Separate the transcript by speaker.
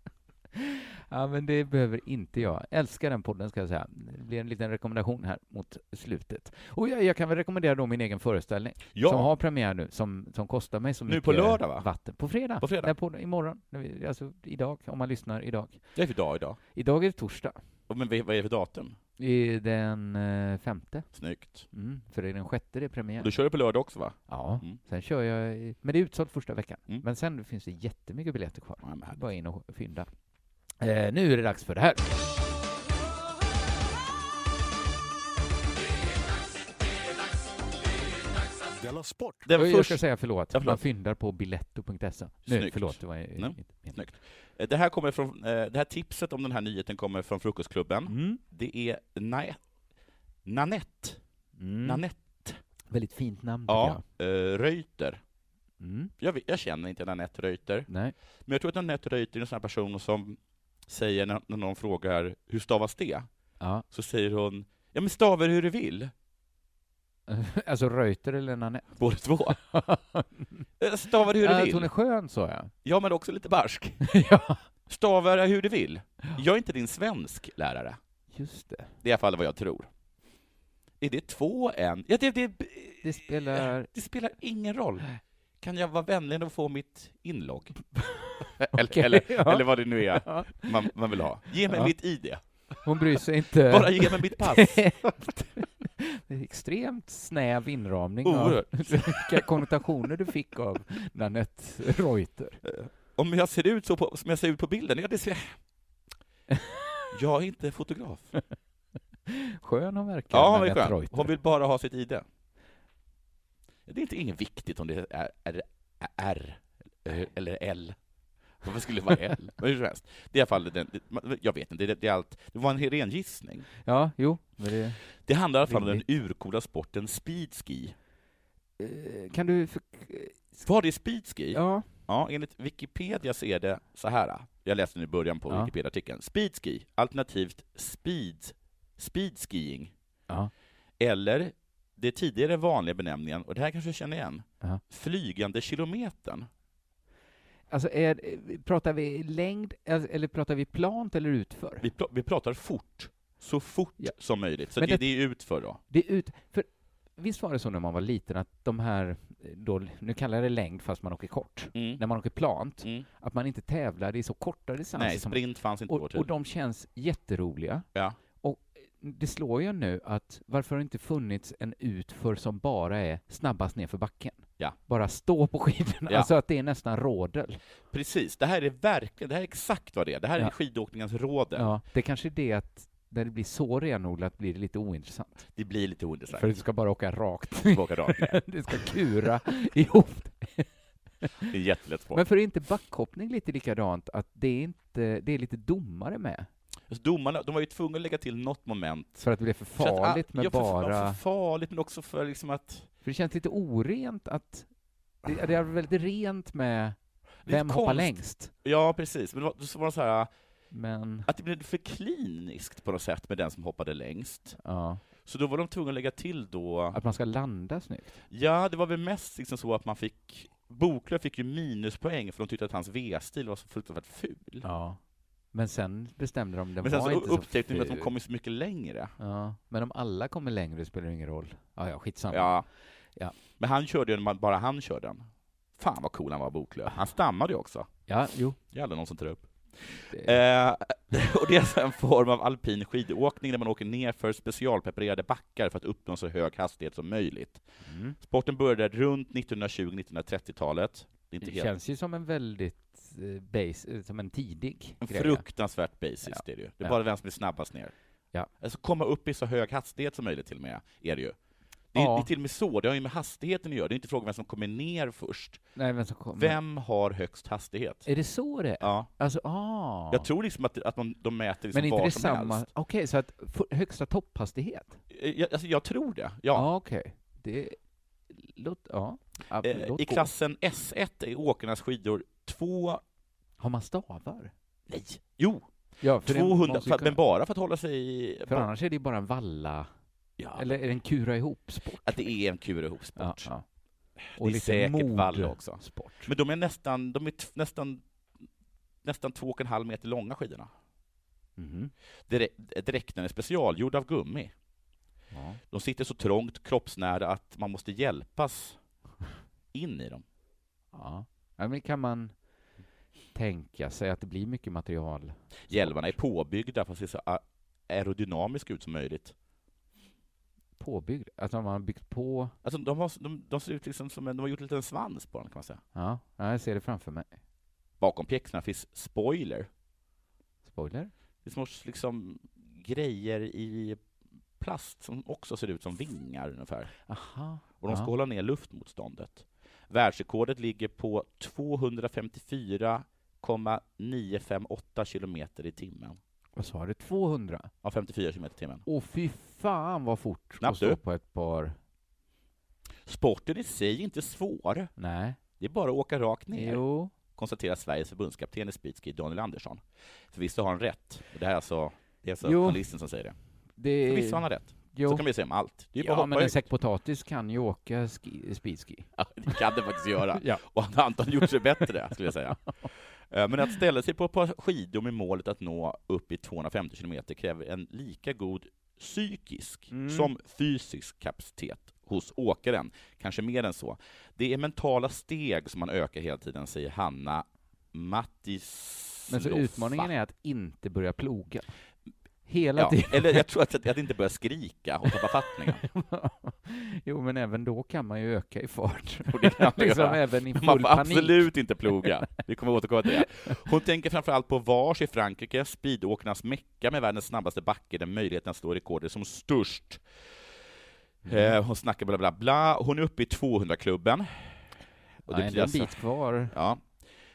Speaker 1: Ja men det behöver inte jag. Älskar den podden ska jag säga. Det blir en liten rekommendation här mot slutet. Och jag, jag kan väl rekommendera då min egen föreställning. som
Speaker 2: Ja,
Speaker 1: har premiär nu, som, som kostar mig så
Speaker 2: Nu
Speaker 1: mycket
Speaker 2: på lördag, va?
Speaker 1: vatten. På fredag.
Speaker 2: På fredag.
Speaker 1: När podden- imorgon. När vi, alltså idag, om man lyssnar idag.
Speaker 2: det är för dag idag.
Speaker 1: Idag är det torsdag.
Speaker 2: Och Men vad är- vad är det för datum?
Speaker 1: Det är Den eh, femte.
Speaker 2: Snyggt.
Speaker 1: Mm, för det är den sjätte det är premiär.
Speaker 2: Och Du kör ju på lördag också va?
Speaker 1: Ja.
Speaker 2: Mm.
Speaker 1: Sen kör jag, i- men det är utsålt första veckan.
Speaker 2: Mm.
Speaker 1: Men sen finns det jättemycket biljetter kvar.
Speaker 2: Ja, men härligt.
Speaker 1: Bara in och fynda. Eh, nu är det dags för det här.
Speaker 3: Della Sport!
Speaker 2: Den
Speaker 1: Oj, Jag ska
Speaker 2: första,
Speaker 1: säga förlåt.
Speaker 2: Ja, förlåt.
Speaker 1: Man fyndar på biletto.se. Nu,
Speaker 2: Snyggt. Mm.
Speaker 1: förlåt. Det var ju-
Speaker 2: Nej.
Speaker 1: inte meningen.
Speaker 2: Snyggt. det, här kommer från, eh, det här tipset om den här nyheten kommer från Frukostklubben.
Speaker 1: Mm.
Speaker 2: Det är Na- Nanette.
Speaker 1: Mm.
Speaker 2: Nanette
Speaker 1: Väldigt fint namn, tycker
Speaker 2: ja, eh, Reuter.
Speaker 1: jag. Mm.
Speaker 2: Jag, vet, jag känner inte Nanette Reuter,
Speaker 1: Nej.
Speaker 2: men jag tror att Nanette Reuter är en sån här person som säger när, när någon frågar ”Hur stavas det?”
Speaker 1: Ja.
Speaker 2: så säger hon ”Ja men stava det hur du vill,
Speaker 1: alltså Reuter eller Nanette?
Speaker 2: båda två. Eh, stava det hur du
Speaker 1: Att hon är
Speaker 2: vill.”
Speaker 1: skön, sa jag.
Speaker 2: Ja, men också lite barsk.
Speaker 1: ja.
Speaker 2: Stava det hur du vill. Jag är inte din svensk lärare.
Speaker 1: Just det.
Speaker 2: Det är i alla fall vad jag tror. Är det två än? Ja, det, det, eh,
Speaker 1: Det spelar...
Speaker 2: det spelar ingen roll. Kan jag vara vänlig och få mitt inlogg? eller,
Speaker 1: Okej,
Speaker 2: eller,
Speaker 1: ja.
Speaker 2: eller vad det nu är
Speaker 1: Ja.
Speaker 2: man, man vill ha. Ge mig
Speaker 1: Ja.
Speaker 2: mitt ID.
Speaker 1: Hon bryr sig inte.
Speaker 2: Bara ge mig mitt pass.
Speaker 1: Det är extremt snäv inramning av
Speaker 2: Oerhört.
Speaker 1: vilka konnotationer du fick av Nanette Reuter.
Speaker 2: Om jag ser ut så på, som jag ser ut på bilden, ja det ser... Jag är inte fotograf.
Speaker 1: Skön hon verkar,
Speaker 2: Ja, hon är
Speaker 1: Nanette
Speaker 2: skön.
Speaker 1: Reuter.
Speaker 2: Hon vill bara ha sitt ID. Det är inte inget viktigt om det är R, R eller L. Varför skulle det vara L? Men hur som helst, det är i alla fall, den, det- jag vet inte, det, det, är allt, det var en ren gissning.
Speaker 1: Ja, jo. Men det,
Speaker 2: Det handlar i alla fall om den urcoola sporten speedski.
Speaker 1: eh, kan du... För,
Speaker 2: Vad är speedski? Ja.
Speaker 1: ja.
Speaker 2: enligt Wikipedia så är det så här. Jag läste den i början på
Speaker 1: Ja.
Speaker 2: Wikipedia-artikeln. Speedski, alternativt speed, speedskiing.
Speaker 1: Ja.
Speaker 2: Eller det tidigare vanliga benämningen, och det här kanske du känner igen,
Speaker 1: Ja.
Speaker 2: flygande kilometern.
Speaker 1: Alltså, är, pratar vi längd, alltså, eller pratar vi plant eller utför?
Speaker 2: Vi, pr- vi pratar fort, så fort
Speaker 1: Ja.
Speaker 2: som möjligt. Så
Speaker 1: Men
Speaker 2: det,
Speaker 1: det-
Speaker 2: det är utför då.
Speaker 1: Det är ut, för visst var det så när man var liten att de här, eh, då, nu kallar jag det längd fast man åker kort,
Speaker 2: Mm.
Speaker 1: när man åker plant,
Speaker 2: Mm.
Speaker 1: att man inte tävlar i så korta distanser.
Speaker 2: Nej,
Speaker 1: som-
Speaker 2: sprint fanns inte typ. på vår
Speaker 1: och,
Speaker 2: tid.
Speaker 1: och de känns jätteroliga.
Speaker 2: Ja.
Speaker 1: Och eh, det slår ju nu att varför har det inte funnits en utför som bara är snabbast nerför backen?
Speaker 2: Ja.
Speaker 1: Bara stå på skidorna,
Speaker 2: Ja.
Speaker 1: alltså att det är nästan rådel.
Speaker 2: Precis, det här är verkligen, det här är exakt vad det är. Det här är
Speaker 1: Ja.
Speaker 2: skidåkningens råd.
Speaker 1: Ja, det kanske är det att när det blir så renodlat blir det lite ointressant.
Speaker 2: Det blir lite ointressant.
Speaker 1: För du ska bara åka rakt.
Speaker 2: Tillbaka rakt ner.
Speaker 1: du ska kura ihop
Speaker 2: Det är en jättelätt sport.
Speaker 1: Men för är inte backhoppning lite likadant, att det är, inte, det är lite domare med?
Speaker 2: Alltså, domarna, de var ju tvungna att lägga till något moment.
Speaker 1: För att det blir för
Speaker 2: För att, ah,
Speaker 1: farligt med
Speaker 2: ja, för,
Speaker 1: bara...
Speaker 2: För farligt, men också för liksom att...
Speaker 1: För det känns lite orent att... Det, det är väldigt rent med
Speaker 2: Lite
Speaker 1: vem hoppar
Speaker 2: konst.
Speaker 1: längst,
Speaker 2: Ja, precis. Men det var, så var det så här, ah,
Speaker 1: men...
Speaker 2: att det blev för kliniskt på något sätt med den som hoppade längst.
Speaker 1: Ja,
Speaker 2: Så då var de tvungna att lägga till då...
Speaker 1: att man ska landa snyggt.
Speaker 2: Ja, det var väl mest liksom så att man fick... Boklöv fick ju minuspoäng för de tyckte att hans V-stil var så fruktansvärt ful.
Speaker 1: Ja. Men sen bestämde de, den
Speaker 2: Men sen
Speaker 1: var
Speaker 2: så
Speaker 1: inte så
Speaker 2: upptäckte de att de
Speaker 1: ful.
Speaker 2: kom ju så mycket längre.
Speaker 1: Ja, men om alla kommer längre spelar det ingen roll. Ja, ja, skitsamma.
Speaker 2: Ja.
Speaker 1: Ja.
Speaker 2: Men han körde ju, när man- bara han körde den. Fan vad cool han var, Boklöv. Han stammade ju också.
Speaker 1: ja jo.
Speaker 2: Jävlar, någon som tar upp.
Speaker 1: Det,
Speaker 2: Eh, och det är alltså en form av alpin skidåkning där man åker ner för specialpreparerade backar för att uppnå så hög hastighet som möjligt.
Speaker 1: mm.
Speaker 2: Sporten började runt 1920-1930-talet. Det är inte
Speaker 1: det
Speaker 2: helt...
Speaker 1: känns ju som en väldigt eh, base, eh, som en tidig
Speaker 2: En
Speaker 1: grej.
Speaker 2: fruktansvärt basis
Speaker 1: Ja.
Speaker 2: det är det ju. Det är
Speaker 1: Ja.
Speaker 2: bara vem som är snabbast ner.
Speaker 1: Ja.
Speaker 2: Alltså komma upp i så hög hastighet som möjligt till och med, är det ju. Det är,
Speaker 1: Ja.
Speaker 2: det är till och med så, det har ju med hastigheten att göra. Det är inte frågan vem som kommer ner först.
Speaker 1: Nej, men så kommer...
Speaker 2: Vem har högst hastighet?
Speaker 1: Är det så det är?
Speaker 2: Ja.
Speaker 1: Alltså, ah.
Speaker 2: Jag tror liksom att, att man, de mäter liksom
Speaker 1: Men inte
Speaker 2: var
Speaker 1: det
Speaker 2: som
Speaker 1: samma?
Speaker 2: helst.
Speaker 1: Okej, så att f- högsta topphastighet?
Speaker 2: Eh, Jag, alltså, jag tror det,
Speaker 1: Ja,
Speaker 2: ja.
Speaker 1: okej. Det... Låt, ja. Ja,
Speaker 2: Eh,
Speaker 1: låt
Speaker 2: I
Speaker 1: gå.
Speaker 2: klassen S1 är åkarnas skidor två...
Speaker 1: Har man stavar?
Speaker 2: Nej! Jo!
Speaker 1: Ja, för det
Speaker 2: 200,
Speaker 1: måste ju
Speaker 2: för,
Speaker 1: kunna-
Speaker 2: men bara för att hålla sig... i-
Speaker 1: För annars är det ju bara en valla,
Speaker 2: ja,
Speaker 1: eller är det en kura ihop-sport?
Speaker 2: Att det är en kul ihopsport.
Speaker 1: ja.
Speaker 2: Det är säkert valla också.
Speaker 1: Sport.
Speaker 2: Men de är nästan, de är t- nästan, nästan två och en halv meter långa skidorna.
Speaker 1: Mhm.
Speaker 2: Direk- Dräkten är specialgjord av gummi.
Speaker 1: Ja.
Speaker 2: De sitter så trångt kroppsnära att man måste hjälpas in i dem.
Speaker 1: Ja. ja, men kan man tänka sig att det blir mycket material?
Speaker 2: Hjälmarna är påbyggda för att se så a- aerodynamiska ut som möjligt.
Speaker 1: Påbyggd? Alltså man har byggt på?
Speaker 2: Alltså de, har, de, de ser ut liksom som en, de har gjort en liten svans på dem kan man säga.
Speaker 1: Ja, ja jag ser det framför mig.
Speaker 2: Bakom pjäxorna finns spoiler.
Speaker 1: Spoiler?
Speaker 2: Det är små liksom grejer i plast som också ser ut som vingar ungefär.
Speaker 1: Aha.
Speaker 2: Och de ska
Speaker 1: Ja.
Speaker 2: hålla ner luftmotståndet. Världsrekordet ligger på 254,958 kilometer i timmen.
Speaker 1: Vad sa du? 200?
Speaker 2: Ja, 54 kilometer i timmen.
Speaker 1: Åh fy fan vad fort
Speaker 2: Knappt
Speaker 1: att stå
Speaker 2: du.
Speaker 1: på ett par...
Speaker 2: Sporten i sig är inte svår.
Speaker 1: Nej.
Speaker 2: Det är bara att åka rakt ner.
Speaker 1: Jo.
Speaker 2: konstaterar Sveriges förbundskapten i speedski, Daniel Andersson. Förvisso har han rätt. Och Det här är alltså, det är alltså
Speaker 1: Jo.
Speaker 2: journalisten som säger det.
Speaker 1: Det...
Speaker 2: Förvisso har han rätt. Så
Speaker 1: Jo.
Speaker 2: kan vi säga om allt. Det är ju bara
Speaker 1: Ja,
Speaker 2: att
Speaker 1: men
Speaker 2: hoppa
Speaker 1: en
Speaker 2: ut. Alltså,
Speaker 1: säck potatis kan ju åka ski... speedski.
Speaker 2: Ja, Det kan det faktiskt göra.
Speaker 1: Ja.
Speaker 2: Och han har antagligen gjort sig bättre, skulle jag säga. Eh, Men att ställa sig på ett par skidor med målet att nå upp i 250 kilometer kräver en lika god psykisk
Speaker 1: Mm.
Speaker 2: som fysisk kapacitet hos åkaren, kanske mer än så. Det är mentala steg som man ökar hela tiden, säger Hanna Mattis.
Speaker 1: Men så utmaningen är att inte börja ploga. Hela
Speaker 2: Mm. ja,
Speaker 1: tiden.
Speaker 2: Eller jag tror att, att inte börja skrika och tappa fattningen.
Speaker 1: jo, men även då kan man ju öka i fart.
Speaker 2: Och det kan man
Speaker 1: liksom
Speaker 2: göra.
Speaker 1: även i
Speaker 2: Men
Speaker 1: full
Speaker 2: Man får
Speaker 1: panik.
Speaker 2: absolut inte ploga. Vi kommer återkomma till det. Hon tänker framförallt på Vars i Frankrike, speedåkarnas Mecka med världens snabbaste backe där möjligheten att slå rekord är som störst. Eh, hon snackar bla bla bla. Hon är uppe i 200-klubben. Och
Speaker 1: Ja,
Speaker 2: det
Speaker 1: ändå
Speaker 2: blir
Speaker 1: en
Speaker 2: alltså-
Speaker 1: bit kvar.
Speaker 2: Ja.